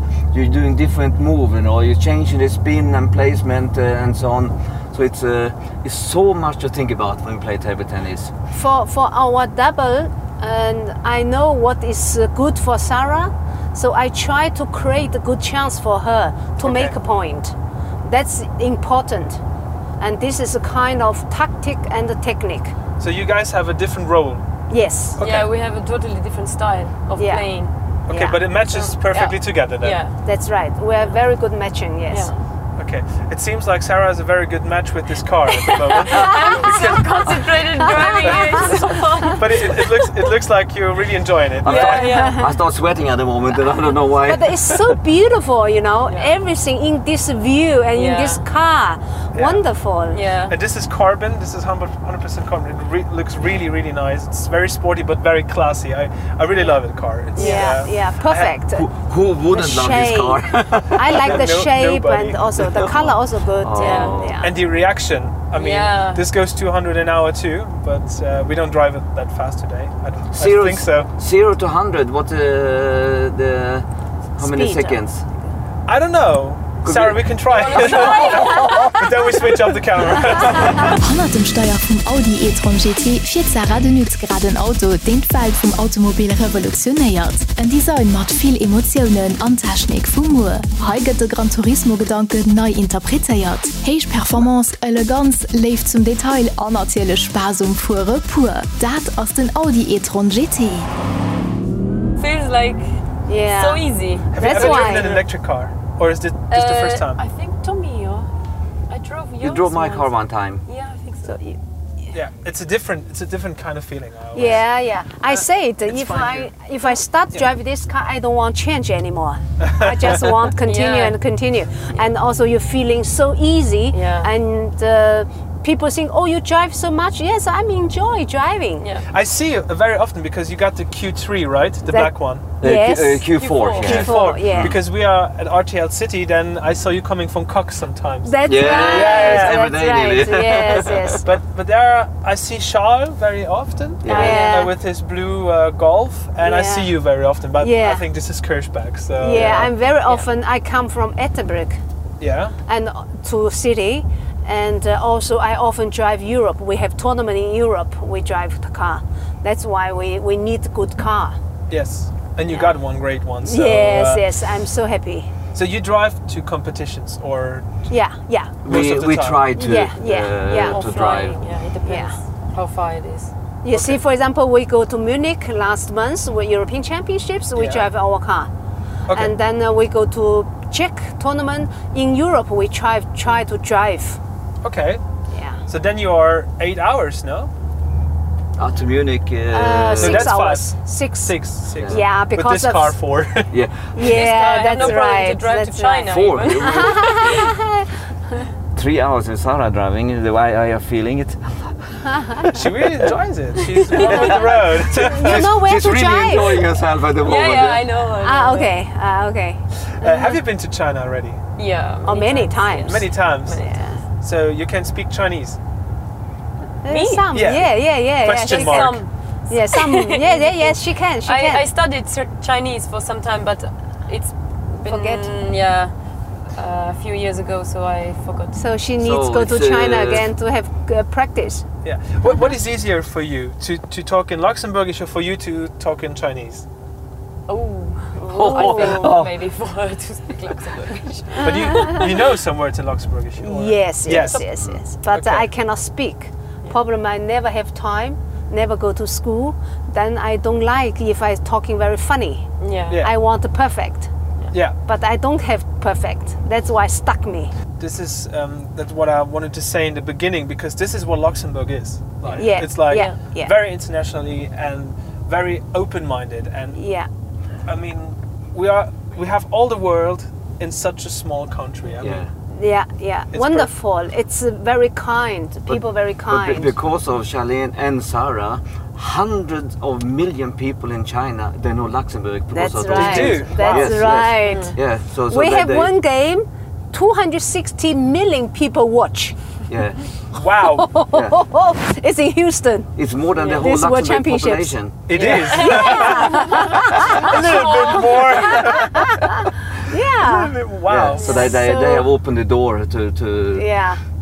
You're doing different move, you know. You're changing the spin and placement uh, and so on. So it's uh, it's so much to think about when you play table tennis. for for our double and I know what is uh, good for Sarah so I try to create a good chance for her Okay. to okay. make a point that's important and this is a kind of tactic and a technique so you guys have a different role. yes Okay. Yeah, we have a totally different style of Yeah. playing. Okay, Yeah. but it matches Yeah. perfectly together then. Yeah. that's right we are very good matching yes Yeah. Okay. It seems like Sarah has a very good match with this car at the moment. I'm so concentrated driving. It's so fun. but it, it, it looks it looks like you're really enjoying it. I Yeah, start, yeah. I start sweating at the moment, and I don't know why. Uh-huh. but it's so beautiful you know Yeah. yeah. everything in this view and yeah. in Yeah. this car yeah. wonderful Yeah. And this is carbon. This is 100% carbon. It re- looks really, really nice. It's very sporty, but very classy. I, I really love the car. It's, yeah, uh, yeah perfect who, who wouldn't The love this shape. car? I like the No- shape nobody. and also the color also good Oh. yeah, yeah. And the reaction. I mean, Yeah. this goes 200 an hour too, but uh, we don't drive it that fast today. I don't, I don't think so. Zero to hundred. What uh, the how many Speed. seconds? I don't know. Could Sarah, we- we can try. but then we switch off the camera. Hanner dem Steuer vum Audi e-tron GT fir Zara den Nutzgraden Auto denfall vum Automobil revolutionéiert. En Design mat vill Emotionen an Technik vum Mu. Heuget de Gran Turismogedanke neu interpretéiert. Héich Performance, Eleganz leif zum Detail anerziele Spasum fuhre pur. Dat ass den Audi e-tron GT. Feels like yeah. so easy. Have you That's ever driven why. an electric car? Or is this, this the first Uh, I time? think Tommy, or I drove yours. You drove my car once. one time. Yeah, I think so. So you- Yeah, it's a different, it's a different kind of feeling. I always- Yeah, yeah. I say it. If fine I here. if I start yeah. driving this car, I don't want change anymore. I just want continue Yeah. yeah. and continue. And also, you're feeling so easy. Yeah. And uh, people think, oh, you drive so much. Yes, I'm enjoy driving. Yeah. I see it very often because you got the Q3, right? The black one. Uh, Q- Yes. uh, Q4. Q4. Yeah. Q4. Before, yeah. Because we are at RTL City, then I saw you coming from Cox sometimes. That's Yeah, right. yeah, yeah. That's Every day, right. nearly. yes, yes. But but there are, I see Charles very often Yeah. Ah, Yeah. uh, with his blue uh, golf, and I see Yeah. you very often. But I Yeah. think this is Kirschberg. So Yeah, I'm very often. I come from Edinburgh yeah. and to city, and uh, also I often drive Europe. We have tournament in Europe. We drive the car. That's why we, we need good car. Yes, and you got one great one. So, yes, uh, yes, I'm so happy. So you drive to competitions or Yeah, yeah, Most We, of the we time. try to Yeah, yeah, uh, yeah. Or to flying. drive. Yeah, it depends how far it is. You see, for example, we go to Munich last month with European Championships. We Yeah. drive our car, Okay. and then uh, we go to Czech tournament in Europe. We try try to drive. okay. Yeah, So then you are eight hours, no? Ah, to Munich. Uh, Uh, So six that's hours. fast. Six. Six, six. Yeah, With this because of- car for. yeah. Yeah, I had that's no problem right. to drive that's to China. Right. Four. even. Three hours with Sarah driving. The way I am feeling it. she really enjoys it. She's on the road. Uh, You know where She's to really drive. enjoying herself at the moment. Yeah, yeah, I know. I Ah, know. okay. Ah, okay. Uh, have you been to China already? Yeah. Oh, many times. Many times. Many Yeah. So you can speak Chinese. Uh, Me? Some. Yeah. Yeah, yeah, yeah. yeah. Question She- mark. Some, Yeah, some. Yeah, yeah, yes, she can. She can. I, I studied cer- Chinese for some time, but it's been Forget. yeah uh, a few years ago, so I forgot. so she needs to So go to it's, China uh, again to have uh, practice. Yeah. What, what is easier for you to, to talk in Luxembourgish or for you to talk in Chinese? Oh, Oh, I think oh. maybe for her to speak Luxembourgish. But you, you know some words in Luxembourgish. or- Yes, yes, Yes. yes, yes. But Okay. I cannot speak. Problem, I never have time. Never go to school. Then I don't like if I talking very funny. yeah. Yeah. I want perfect, Yeah. but I don't have perfect. That's why stuck me. This is um, that's what I wanted to say in the beginning because this is what Luxembourg is. Like, Yeah, It's like yeah, yeah. very internationally and very open-minded and Yeah. I mean, we are we have all the world in such a small country. I Yeah. mean, Yeah, yeah, It's wonderful. It's uh, very kind. People very But kind. be- because of Charlene and Sarah, hundreds of million people in China they know Luxembourg. Because That's of those right. do. things. yes, That's right. Yes. Yeah. So, so we they, have they, one game, 260 million people watch. Oh, Yeah. wow, it's in Houston. It's more than yeah. the whole This World Luxembourg Championships. population. it is a little bit more. Yeah, wow. Yeah, so they, they, So- they have opened the door to, to yeah.